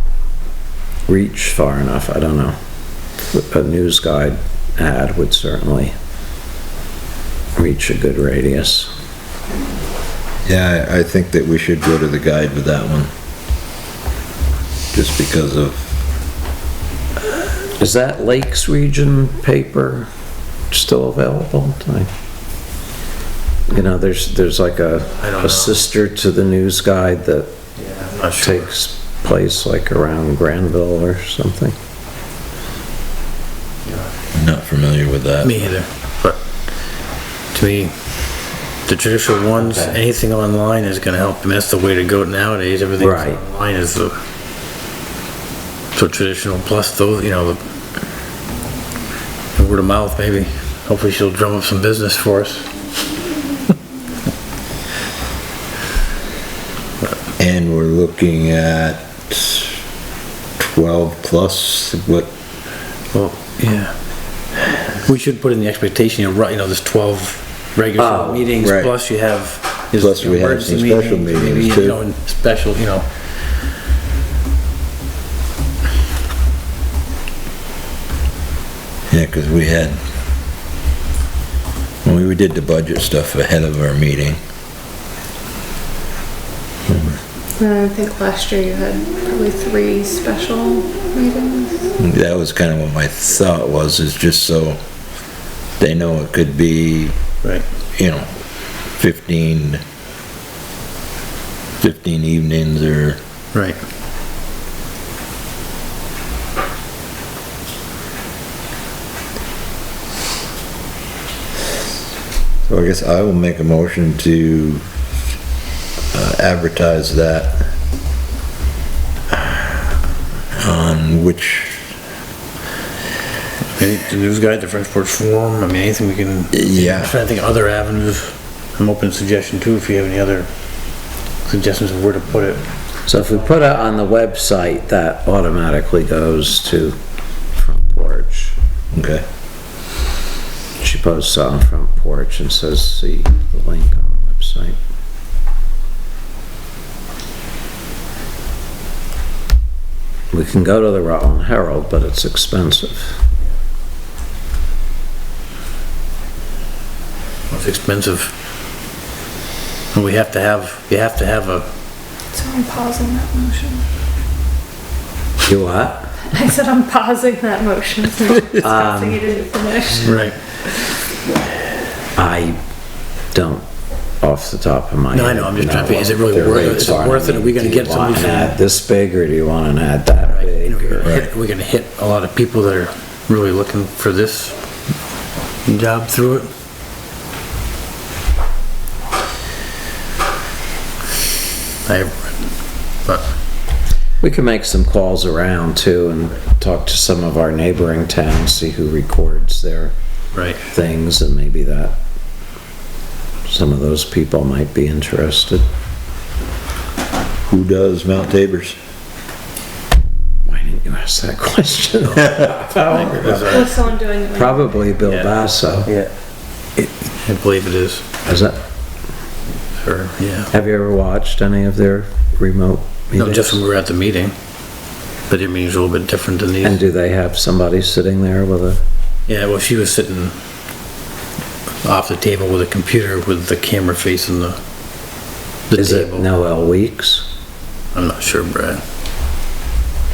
reach far enough, I don't know. A news guide ad would certainly reach a good radius. Yeah, I I think that we should go to the guide with that one. Just because of, Is that Lakes Region paper still available? I- You know, there's, there's like a, I don't know. a sister to the news guide that Yeah, I'm not sure. takes place like around Granville or something. not familiar with that. Me either, but to me, the traditional ones, Okay. anything online is gonna help, and that's the way to go nowadays, everything Right. online is the, so traditional, plus those, you know, the the word of mouth, maybe, hopefully she'll drum up some business for us. And we're looking at 12 plus, what, Well, yeah. We should put in the expectation, you're right, you know, there's twelve regular Oh, meetings, right. plus you have. there's Plus we have some emergency special maybe, meetings, you too. know, and Special, you know. yeah, because we had, when we did the budget stuff ahead of our meeting, I think last year you had probably three special meetings. that was kind of what my thought was, is just so they know it could be Right. you know, 15, 15 evenings or, Right. so I guess I will make a motion to uh, advertise that on which, Any- The news guide, the Frenchport Forum, I mean, anything we can. Yeah. I'm trying to think of other avenues. I'm open to suggestion too, if you have any other suggestions of where to put it. So if we put it on the website, that automatically goes to Front Porch. okay, She posts on Front Porch and says, see the link on the website. We can go to the Rutland Herald, but it's expensive. It's expensive. And we have to have, you have to have a, So I'm pausing that motion. You what? I said I'm pausing that motion since discussing you didn't finish. right. I don't, off the top of my head. No, I know, I'm just trying to think, is it really what their worth it? rates Is it are. I worth it? Are we mean, gonna do you get somebody want an from- ad This big, or do you want an ad that Right, you big? know, We're or- gonna hit- we're gonna hit a lot of people that are really looking for this job through it. I, but, We can make some calls around too and talk to some of our neighboring towns, see who records their right, things and maybe that, some of those people might be interested. who does Mount Tabor's? Why didn't you ask that question? Is that- Was someone doing it? Probably Bill Yeah. Basso. Yeah. I believe it is, Is that, or, yeah. have you ever watched any of their remote No, just when meetings? we were at the meeting, but your meeting's a little bit different than And these. do they have somebody sitting there with a, Yeah, well, she was sitting off the table with a computer with the camera facing the, the is it table. Noel Weeks? I'm not sure, Brad.